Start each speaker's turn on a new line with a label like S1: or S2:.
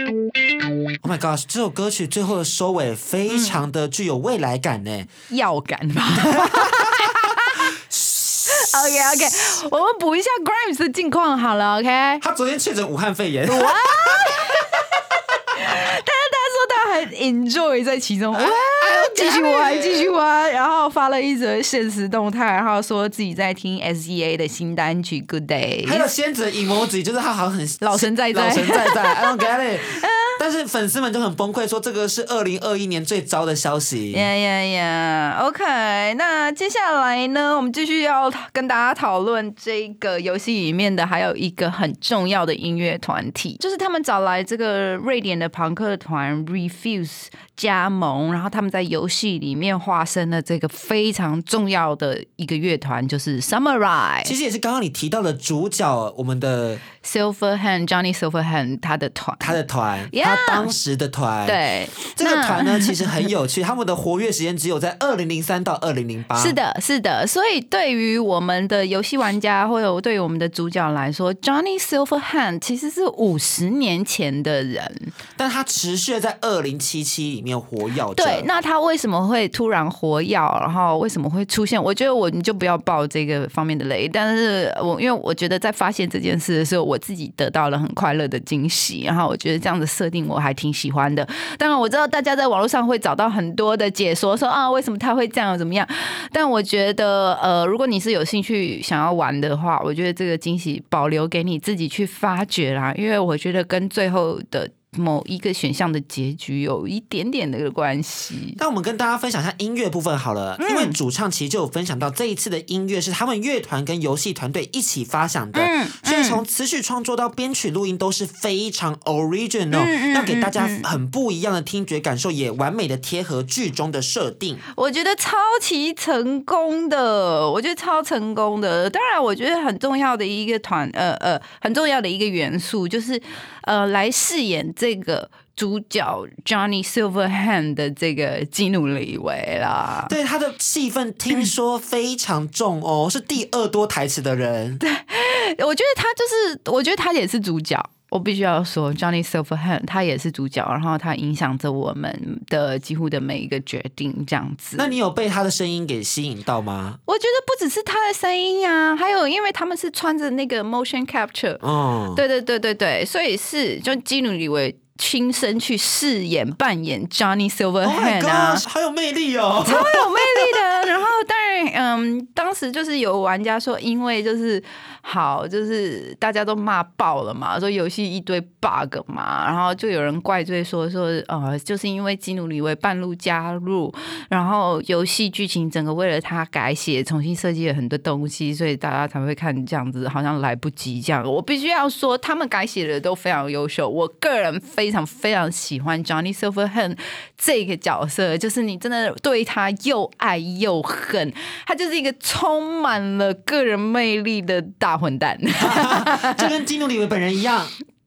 S1: Oh my gosh，这首歌曲最后的收尾非常的具有未来感呢。
S2: 要感吧。OK OK，我们补一下 Grimes 的近况好了。OK，
S1: 他昨天确诊武汉肺炎，
S2: 但是他说他很 enjoy 在其中，哇，继续玩，继续玩，然后发了一则现实动态，然后说自己在听 S.E.A 的新单曲 Good Day，
S1: 还有仙子的 emoji，就是他好像很
S2: 老神在在
S1: 老神在在，I don't get it。但是粉丝们就很崩溃，说这个是二零二一年最糟的消息。
S2: 呀呀呀！OK，那接下来呢，我们继续要跟大家讨论这个游戏里面的还有一个很重要的音乐团体，就是他们找来这个瑞典的朋克团 Refuse 加盟，然后他们在游戏里面化身了这个非常重要的一个乐团，就是 Samurai。
S1: 其实也是刚刚你提到的主角，我们的
S2: Silverhand Johnny Silverhand 他的团，
S1: 他的团他当时的团，，
S2: 对。
S1: 这个团呢其实很有趣，他们的活跃时间只有在二零零三到二零零八，
S2: 是，的，是的，所以对于我们的游戏玩家，或者对于我们的主角来说，Johnny Silverhand 其实是五十年前的人。
S1: 但他持续地在二零七七里面活跃，
S2: 对，那他为什么会突然活跃？然后为什么会出现？我觉得我你就不要爆这个方面的雷，但是我因为我觉得在发现这件事的时候，我我自己得到了很快乐的惊喜，然后我觉得这样的设定我还挺喜欢的。当然我知道大家在网络上会找到很多的解说，说啊为什么他会这样怎么样？但我觉得呃，如果你是有兴趣想要玩的话，我觉得这个惊喜保留给你自己去发掘啦，因为我觉得跟最后的。某一个选项的结局有一点点的关系。
S1: 那我们跟大家分享一下音乐部分好了，
S2: 嗯
S1: 因为主唱其实就有分享到这一次的音乐是他们乐团跟游戏团队一起发想的，
S2: 嗯
S1: 所以从词曲创作到编曲录音都是非常 original，、要给大家很不一样的听觉感受，也完美的贴合剧中的设定。
S2: 我觉得超级成功的，我觉得超成功的。当然，我觉得很重要的一个团，呃呃，很重要的一个元素就是，呃，来饰演这个主角 Johnny Silverhand 的这个基努里维啦。
S1: 对他的戏份听说非常重哦，是第二多台词的人。对，
S2: 我觉得他就是，我觉得他也是主角。我必须要说，Johnny Silverhand 他也是主角，然后他影响着我们的几乎的每一个决定，这样子。
S1: 那你有被他的声音给吸引到吗？
S2: 我觉得不只是他的声音啊，还有因为他们是穿着那个 motion capture，
S1: 嗯，
S2: 对对对对对，所以是就基努里维亲身去饰演扮演 Johnny
S1: Oh
S2: Silverhand 啊。
S1: 好有魅力哦！
S2: 超有魅力的，然后当然，嗯，当时就是有玩家说，因为就是好，就是大家都骂爆了嘛，说游戏一堆 bug 嘛，然后就有人怪罪说说，呃，就是因为基努里维半路加入，然后游戏剧情整个为了他改写，重新设计了很多东西，所以大家才会看这样子，好像来不及这样。我必须要说，他们改写的都非常优秀，我个人非常非常喜欢 Johnny Silverhand 这个角色，就是你真的对他又爱又恨，他就是一个充满了个人魅力的大混蛋。
S1: 就跟基努里维本人一样，